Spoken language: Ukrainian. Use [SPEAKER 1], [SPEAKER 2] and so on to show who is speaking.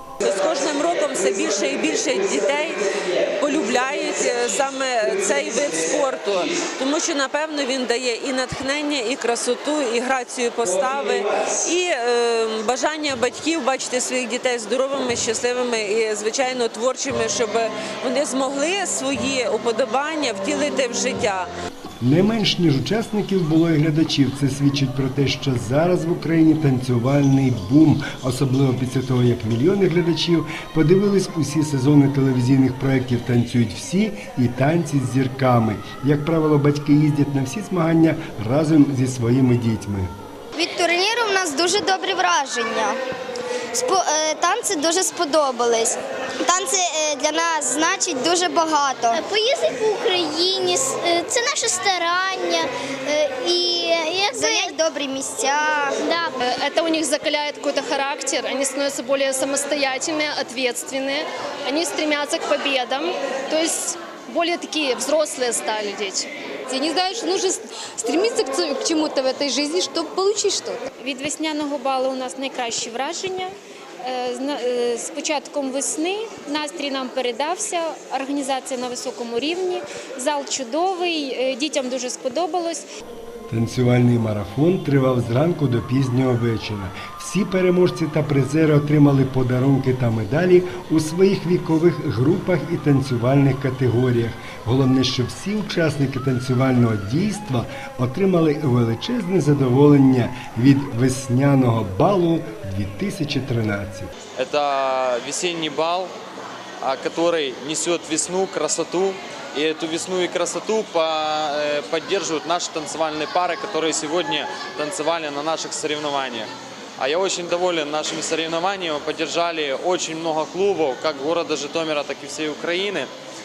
[SPEAKER 1] Все більше і більше дітей полюбляють е, саме цей вид спорту, тому що напевно він дає і натхнення, і красоту, і грацію постави, і е, бажання батьків бачити своїх дітей здоровими, щасливими і звичайно творчими, щоб вони змогли свої уподобання втілити в життя.
[SPEAKER 2] Не менш ніж учасників було і глядачів. Це свідчить про те, що зараз в Україні танцювальний бум, особливо після того, як мільйони глядачів подивились усі сезони телевізійних проєктів Танцюють всі і танці з зірками. Як правило, батьки їздять на всі змагання разом зі своїми дітьми.
[SPEAKER 3] Від турніру в нас дуже добрі враження. Е, танці дуже сподобались. Танці е, для нас значить дуже багато.
[SPEAKER 4] Поїздити по Україні більше старання е, і
[SPEAKER 3] занять добрі місця.
[SPEAKER 4] Да.
[SPEAKER 5] Е, это у них закаляет какой-то характер, они становятся более самостоятельные, ответственные, они стремятся к победам, то есть более такие взрослые стали дети.
[SPEAKER 6] Они знают, что нужно стремиться к чему-то в этой жизни, чтобы получить что-то.
[SPEAKER 7] Від весняного балу у нас найкращі враження. Е, е, З початком весни настрій нам передався, організація на високому рівні, зал чудовий, е, дітям дуже сподобалось.
[SPEAKER 2] Танцювальний марафон тривав зранку до пізнього вечора. Всі переможці та призери отримали подарунки та медалі у своїх вікових групах і танцювальних категоріях. Головне, що всі учасники танцювального дійства отримали величезне задоволення від весняного балу 2013.
[SPEAKER 8] Это весенний бал, а, который несет весну, красоту. И эту весну и красоту э, поддерживают наши танцевальные пары, которые сегодня танцевали на наших соревнованиях. А я очень доволен нашими соревнованиями. Поддержали очень много клубов, как города Житомира, так и всей Украины.